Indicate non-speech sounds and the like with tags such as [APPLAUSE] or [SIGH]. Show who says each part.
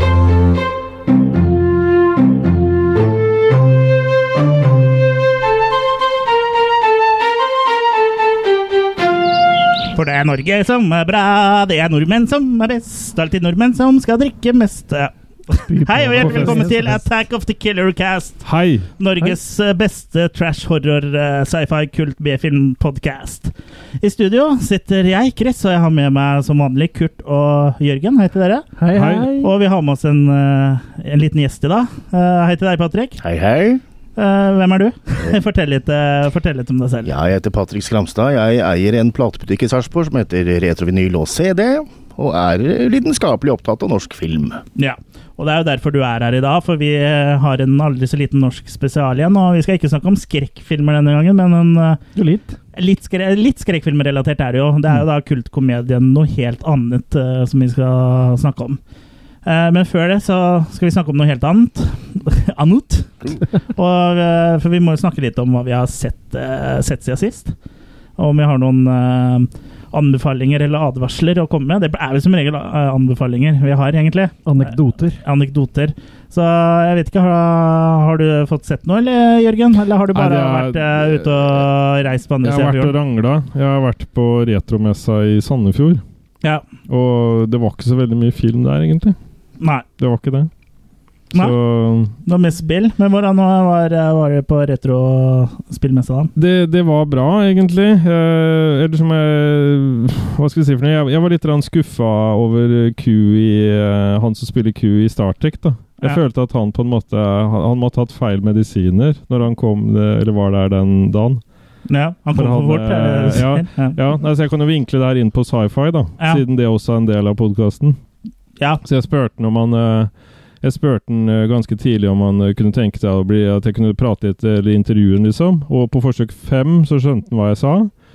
Speaker 1: For det er Norge som er bra, det er nordmenn som er best. Det er alltid nordmenn som skal drikke mest. Hei og hjertelig velkommen til Attack of the Killer Cast.
Speaker 2: Hei!
Speaker 1: Norges eh, beste trash horror, eh, sci-fi, kult B-film-podkast. I studio sitter jeg, Chris, og jeg har med meg som vanlig Kurt og Jørgen. Hei til dere.
Speaker 3: Hei,
Speaker 2: Hei.
Speaker 3: hei.
Speaker 1: Og vi har med oss en, eh, en liten gjest i dag. Eh, Hei til deg, Patrick.
Speaker 4: Hei, hei.
Speaker 1: Eh, Hvem er du? [LAUGHS] Fortell litt, eh, fortell litt om deg selv.
Speaker 4: Jeg heter Patrick Skramstad. Jeg eier en platebutikk i Sarpsborg som heter Retrovinyl og CD, og er lidenskapelig opptatt av norsk film.
Speaker 1: Ja, og det er jo derfor du er her i dag, for vi eh, har en aldri så liten norsk spesial igjen. Og vi skal ikke snakke om skrekkfilmer denne gangen, men en, eh,
Speaker 3: Du litt.
Speaker 1: litt, skre litt skrekkfilmrelatert er det jo. Det er jo da kultkomedien noe helt annet eh, som vi skal snakke om. Eh, men før det så skal vi snakke om noe helt annet. [LAUGHS] annet. Og, eh, for vi må jo snakke litt om hva vi har sett, eh, sett siden sist. Og om vi har noen eh, anbefalinger eller advarsler å komme med. Det er jo som regel eh, anbefalinger vi har, egentlig
Speaker 3: Anekdoter.
Speaker 1: anekdoter. Så jeg vet ikke, har, har du fått sett noe, eller Jørgen? Eller har du bare
Speaker 2: Nei,
Speaker 1: vært
Speaker 2: det er-
Speaker 1: eh, ute og reist på
Speaker 2: Jeg
Speaker 1: andre
Speaker 2: har
Speaker 1: siden av
Speaker 2: vært og
Speaker 1: fjorden?
Speaker 2: rangla. Jeg har vært på retromessa i Sandefjord.
Speaker 1: Ja.
Speaker 2: Og det var ikke så veldig mye film der, egentlig.
Speaker 1: Nei.
Speaker 2: Det var ikke det.
Speaker 1: Nei.
Speaker 2: Så
Speaker 1: Det var mest spill. Men hvordan var, var det på retrospillmessa da?
Speaker 2: det, det var bra, egentlig. Eh, eller som jeg Hva skal jeg si for noe? Jeg, jeg var litt skuffa over Q i eh, Han som spiller Q i Startech, da. Jeg
Speaker 1: Ja.
Speaker 2: følte at han på en måte Han, han måtte ha hatt feil medisiner når han kom eh, Eller var der den dagen.
Speaker 1: Ja, han kom
Speaker 2: For
Speaker 1: for
Speaker 2: han,
Speaker 1: fort. er det du
Speaker 2: eh, ja,
Speaker 1: sier? ja.
Speaker 2: Ja, nei, så jeg kan jo vinkle det her inn på sci-fi, da.
Speaker 1: Ja.
Speaker 2: Siden det også er en del av podkasten.
Speaker 1: Ja.
Speaker 2: Så jeg spurte han om han eh, Jeg spurte han eh, ganske tidlig om han eh, kunne tenke seg å bli At jeg kunne prate litt eh, eller intervjue han, liksom. Og på forsøk fem så skjønte han hva jeg sa.